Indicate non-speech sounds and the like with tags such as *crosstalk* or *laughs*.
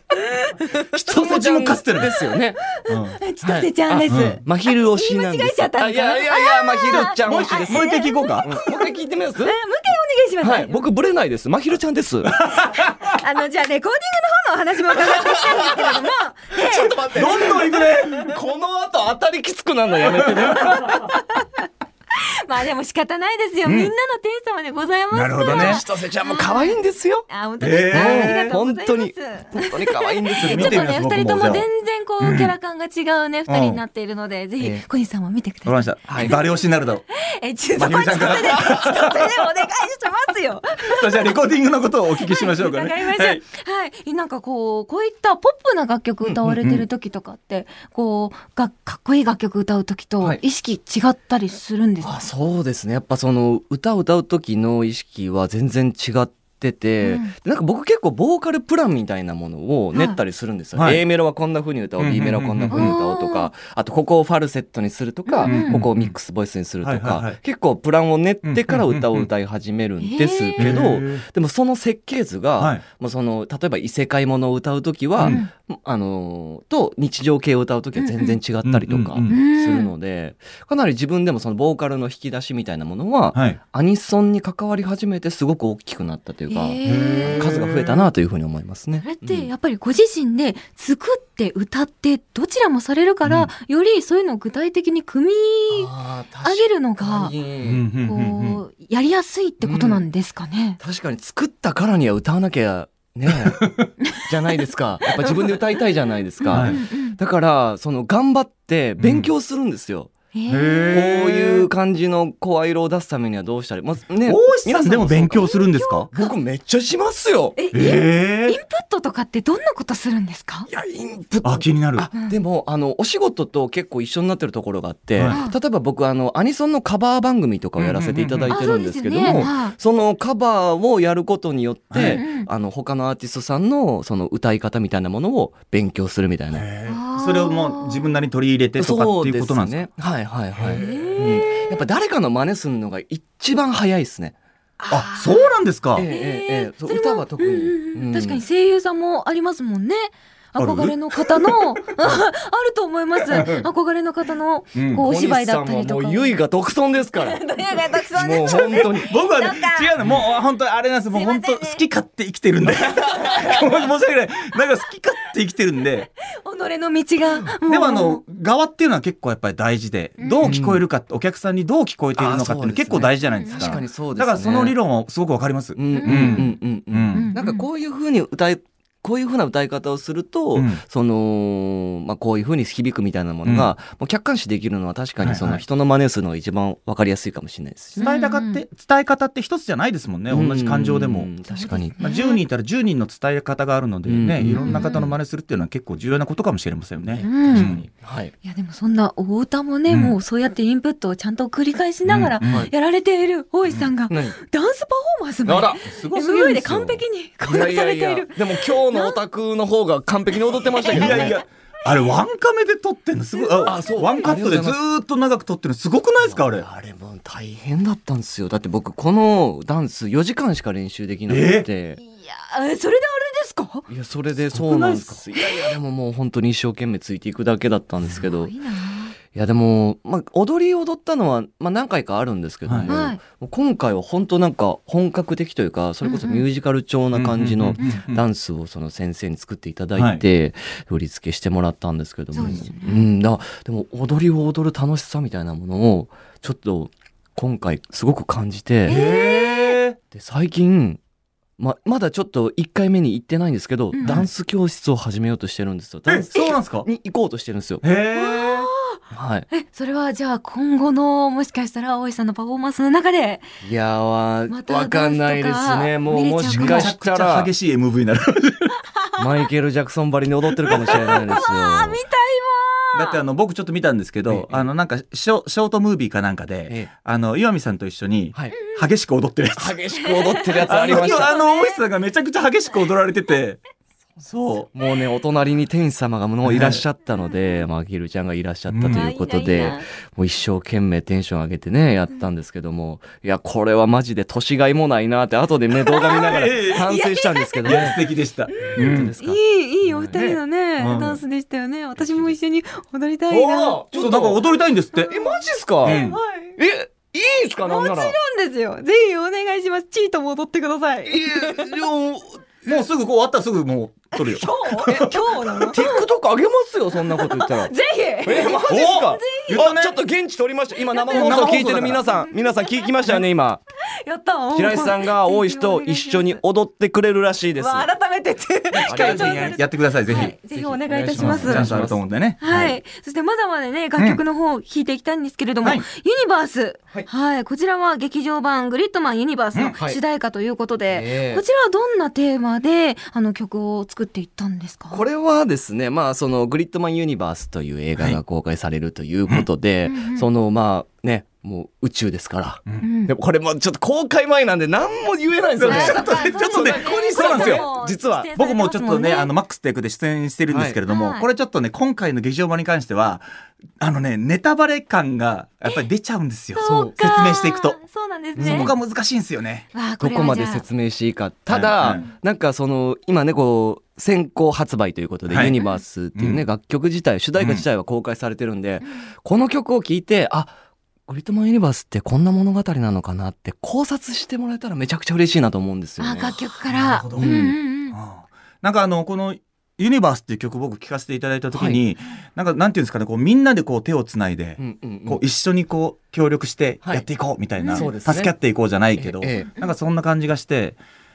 一文字もかつてないですよね。千歳ちゃんです。はいうんまひる推しなんです。言い間違えちゃったのかなあいやいやいや、まひるちゃんもう推一し回です。もう一回聞こううんか。もう一回聞いてみますえもう一回お願いします。はい、僕ブレないです。まひるちゃんです。あの、じゃあ、レコーディングの方のお話も伺っていきたいんですけ *laughs* れども、ちょっと待って。どんどんいくねこの後当たりきつくなるのやめてね。まあでも仕方ないですよ。みんなの天様でございますから。なるほどね千歳ちゃんも可愛いんですよ。あ、本当ですか、えーありがとうご本ざいます。当に本当に可愛いんですちょっよ。と見てね、みます二人と僕も全もじ然ゃあこう、キャラ感が違うね、二人になっているので、ぜえひ、え小西さんも見てくだわかりさまい。した。バレ推しになるだろう。え、中途半端で、一つでお願いしますよ。さあじゃあ、レコーディングのことをお聞きしましょうかね。伺いましょう。ははいい、なんかこう、こういったポップな楽曲歌われてる時とかって、こう、が、かっこいい楽曲歌う時とはい、意識違ったりするんですか、あそうですねやっぱその歌を歌う時の意識は全然違っってて、うんでなんか僕結構ボーカルプランみたいなものを練ったりするんですよ、はい A メロはこんな風に歌おう、うん B メロはこんな風に歌おうとうんうんうかあとここをファルセットにするとか、うんここをミックスボイスにするとか、はいはいはい結構プランを練ってから歌を歌い始めるんですけど、へーでもその設計図が、はいもうその例えば異世界ものを歌う時は、うんあのと日常系を歌う時は全然違ったりとかうんうんうんうんするので、かなり自分でもそのボーカルの引き出しみたいなものは、はい。アニソンに関わり始めてすごく大きくなったというか、へー数が増えたなというふうに思いますねそ。れってやっぱりご自身で作って歌ってどちらもされるから、よりそういうのを具体的に組みあ上げるのがうんうんうんうんこうやりやすいってことなんですかね。確かに作ったからには歌わなきゃ *laughs* ねじゃないですかやっぱ自分で歌いたいじゃないですか、はいだからその頑張って勉強するんですよ、へへーこういうー感じの声色を出すためにはどうしたらまずね大石さんでも勉皆強するんですかさんもそうか僕めっちゃしますよえ、インええ。プットとかってどんなことするんですかいやインプットあ、気になる。あうんでもあのお仕事と結構一緒になってるところがあって、は例えば僕あのアニソンのカバー番組とかをやらせていただいあ、てそるうんでですすよけどね。も。はいそのカバーをやることによって、はいうんあの他のアーティストさんのその歌い方みたいなものを勉強するみたいな。へあーーそれをもう自分なりに取り入れてとかっていうことなんですかね。はいはいはい。へうんやっぱ誰かの真似するのが一番早いですね。あ、そうなんですかええええええそそれうは歌は特にうんうんうんうん確かに声優さんもありますもんね。ある憧れの方 *laughs* のあると思います。憧れの方のうんこうお芝居だったりとか。小西さんはもうゆいが独尊です *laughs* から。もというかたくさんうね本当に。僕はねなんか違うのもう本当にあれなんですもう本すい当ませんね好き勝手生きてるんで申し訳ないなんか好き勝手生きてるんで己の道が。もうでもあの側っていうのは結構やっぱり大事でうんどう聞こえるかお客さんにどう聞こえているのかっていうあのそうですね結構大事じゃないですか確かにそうですね。だからその理論はすごくわかりますうんうんうんうんうん。うんなんかこういう風に歌い、こういう風な歌い方をすると、うんその、まあ、こういう風に響くみたいなものが、もう客観視できるのは確かにそはいのはい人の真似するのが一番わかりやすいかもしれないですしね。伝えたかって伝え方って一つじゃないですもんね同じ感情でうもん確かに。まあ10人いたら10人の伝え方があるのでうねんいろんな方の真似するっていうのは結構重要なことかもしれませんよねうん確かにはい。いやでもそんなお歌もね、うんもうそうやってインプットをちゃんと繰り返しながらうんうんやられている大石さんが、何ダンスパフォーマンスあまでらすごすぎる MV んですよ完璧にこいなやいさやれていいや、る。でも今日のオタクの方が完璧に踊ってましたけいどね。やいや、あれワンカメで撮ってんのすごい。あ、あそうワンカットでずーっと長く撮ってるのすごくないですかあれ。あれもう大変だったんですよ。だって僕このダンス4時間しか練習できなくて。いやーそれであれですかいや、それですごそくうなないんでですかす。いやいや、でももう本当に一生懸命ついていくだけだったんですけど。すいごいなや、でも、まあ、踊り踊ったのは、まあ、何回かあるんですけども、はいはいもう今回は本当なんか本格的というか、それこそミュージカル調な感じのダンスをその先生に作っていただいて、振り付けしてもらったんですけども。そうですよねん、だでも踊りを踊る楽しさみたいなものを、ちょっと今回すごく感じて。えで最近ままだちょっと1回目に行ってないんですけど、うんダンス教室を始めようとしてるんですよー、ダえ、ンスそうなんですかに行こうとしてるんですよへえ。はいえそれはじゃあ今後のもしかしたら大石さんのパフォーマンスの中でいやわまたわかんないですねもう見れちゃうもしかもかめちゃしくちたゃら激しい MV になる。マイケル・ジャクソンばりに踊ってるかもしれないですよだってあの、僕ちょっと見たんですけえど、えあの、なんかショ、ショートムービーかなんかで、えあの、岩見さんと一緒にえ、はい激しく踊ってるやつ。激しく踊ってるやつあありましの、たあの大石さんがめちゃくちゃ激しく踊られてて、そもうねお隣に天使様がもういらっしゃったので、マギルちゃんがいらっしゃったということで、あいいないいなもう一生懸命テンション上げてね、やったんですけども、いや、これはマジで年がいもないなって、後でね、動画見ながらええ反省したんですけう。どいや、素ね。敵でした。本当うんですかいいいいお二人のねねうんダンスでしたよね私も一緒に踊りたいなおはおちょっとなんか踊りたいんですって。え、マジっすか、うんいえ、いいんすかなんなら。なんですよぜひお願いしますチートも踊ってくださいえ、でも、もうすぐこう終わったらすぐもう *laughs* 撮るよ。今日今日なの TikTok 上げますよ、そんなこと言ったら。 *laughs* ぜひえ、マジっすか言ったねあちょっと現地撮りました。今生放送聞いてる皆さん、皆さん聞きましたよね、今。やった平井さんが大石と一緒に踊ってくれるらしいです。わあ改めてって *laughs* ありがとうございま強調すされてやってください、ぜはひい。ぜひお願いいたしますチャンスあると思うんでね。はい。そしてまだまだね、楽曲の方を弾いていきたいんですけれども、はいユニバース、は。はいいこちらは劇場版グリッドマンユニバースうんのはい主題歌ということで、ええこちらはどんなテーマで、あの曲を作っていったんですかこれはですね、まあ、そのグリッドマンユニバースという映画が公開されるということで、うんうんうんそのまあねもう宇宙ですから。うんでもこれもうちょっと公開前なんで何も言えないんですよね。ちょっとねちょっとねそうなんですよ実は僕もちょっとね、あの、まマックステイクで出演してるんですけれども、はいこれちょっとね、今回の劇場版に関しては、あのね、ネタバレ感がやっぱり出ちゃうんですよ。そう説か明していくと。そうなんですそねこが難しいんですよね。わあどれこはまじでゃあ説明していいか。たはだい、なんかその、今ね、こう、先行発売ということで、はいユニバースっていううね、ん楽曲自体、主題歌自体は公開されてるんで、この曲を聴いて、あ、グリッドマンユニバースってこんな物語なのかなって考察してもらえたらめちゃくちゃ嬉しいなと思うんですよあね。楽曲かなるらほどうんうんうんああなんかあのこの「ユニバース」っていう曲僕聴かせていただいた時に、なんかなんていうんですかねこうみんなでこう手をつないで、うんうんうんこう一緒にこう協力してはいやっていこうみたいな、うんそうですね助け合っていこうじゃないけど、えなんかそんな感じがして